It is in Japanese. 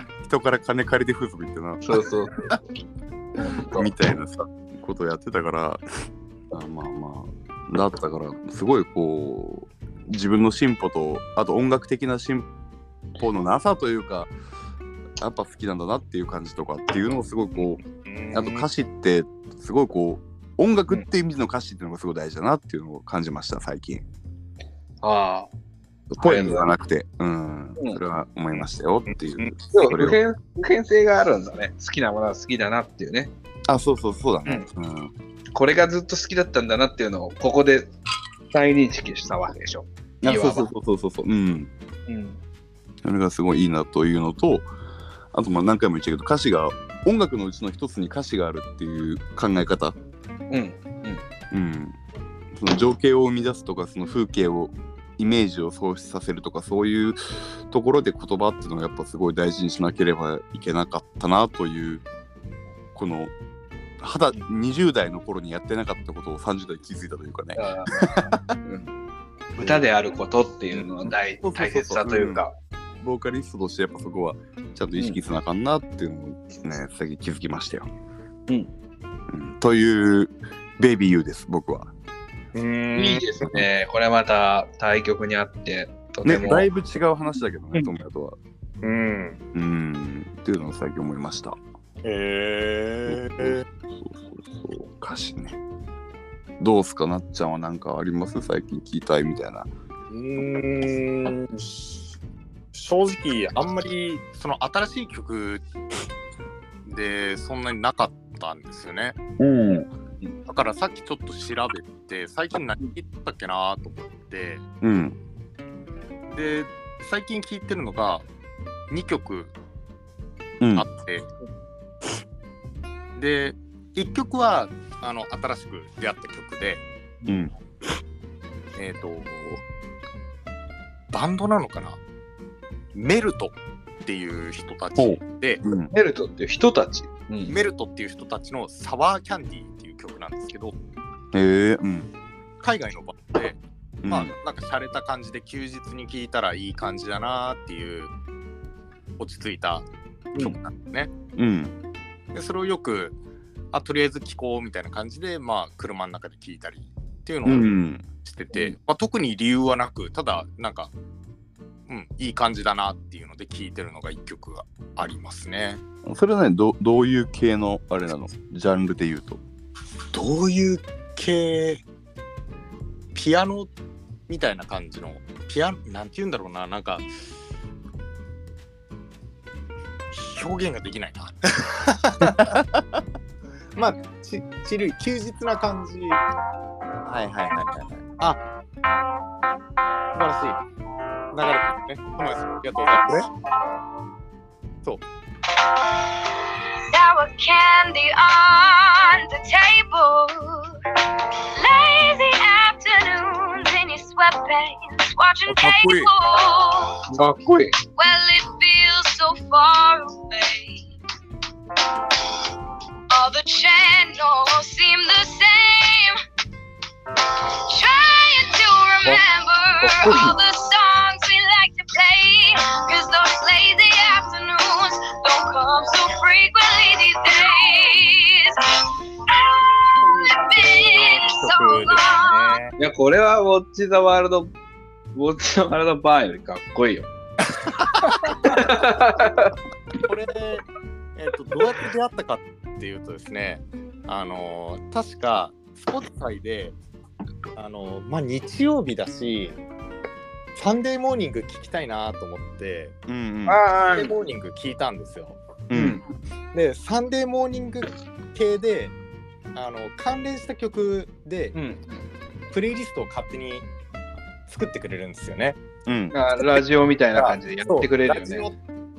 人から金借りて風俗行ってなそうそう。みたいなさことやってたからあまあまあだったからすごいこう自分の進歩とあと音楽的な進歩のなさというかやっぱ好きなんだなっていう感じとかっていうのをすごいこうあと歌詞ってすごいこう音楽っていう意味での歌詞っていうのがすごい大事だなっていうのを感じました最近ああ。ポエムじゃなくてうんそれは思いましたよっていうでもそれ普を遍、普遍性があるんだね。好きなものは好きだなっていうね。あそうそうそうだねうんこれがずっと好きだったんだなっていうのを、ここで再認識したわけでしょ。あいわそばうそうそうそうそううんうん。それがすごいいいなというのとあとまあ何回も言ったけど歌詞が音楽のうちの一つに歌詞があるっていう考え方、うん。うん、その情景を生み出すとかその風景をイメージを創出させるとかそういうところで言葉っていうのをやっぱすごい大事にしなければいけなかったなというこの肌20代の頃にやってなかったことを30代で気づいたというかねだからうん歌であることっていうのの大うん大切さというか。ボーカリストとしてやっぱそこはちゃんと意識せなあかんなっていうのをね、最近気づきましたよ。うんうんというベイビーユーです僕は。いいですね。これまた対局にあって、とてねも。だいぶ違う話だけどね友達とは。うん。うんっていうのを最近思いました。えー、そうそうそう歌詞ね。どうすかなっちゃんは何かあります最近聞いたいみたいな。うーん正直あんまりその新しい曲でそんなになかったんですよねうん。だからさっきちょっと調べて最近何聴ったっけなと思ってうん。で最近聴いてるのが2曲うんあ。って、で1曲はあの新しく出会った曲でうん。えっ、とバンドなのかなメルトっていう人たほちでうん。メルトっていう人たち。うんメルトっていう人たちの「サワーキャンディー」っていう曲なんですけどへえうん。海外のバンドで、うんまあなんか洒落た感じで休日に聴いたらいい感じだなーっていう落ち着いた曲なんですね。うん。でそれをよくあとりあえず聞こうみたいな感じで、まあ、車の中で聞いたりっていううのをん。してて、まあ、特に理由はなくただなんか、うん、いい感じだなっていうので聞いてるのが一曲がありますね。それはねどどういう系のあれなのジャンルで言うと。どういう系ピアノみたいな感じのピアなんて言うんだろうななんか表現ができないな。 まあちちるい休日な感じはいはいはいはい。素晴らしい。流れてるね。トマさん、ありがとうございます。 sour candy on the table. Lazy afternoons in your sweatpants, watching Oh, Capri. cable. かっこいい。 Well, it feels so far away. All the channels seem the same. Trying to remember oh, oh. all the songs we like to play. Cause those lazy afternoons don't come so frequently these days. It's been so 曲です long. ね。いや、これはウォッチ・ザ・ワールド、ウォッチ・ザ・ワールド・バーンよりかっこいいよ。これ、えっとどうやって出会ったかっていうとですね、あのー確か Spotify で、あのーまあ、日曜日だし、サンデーモーニング聞きたいなと思って、うんうん。サあンデーモーニング聞いたんですよ。うん。で、サンデーモーニング系で、あの関連した曲でうん。プレイリストを勝手に作ってくれるんですよね。うん。あラジオみたいな感じでやってくれるよそうね。ラ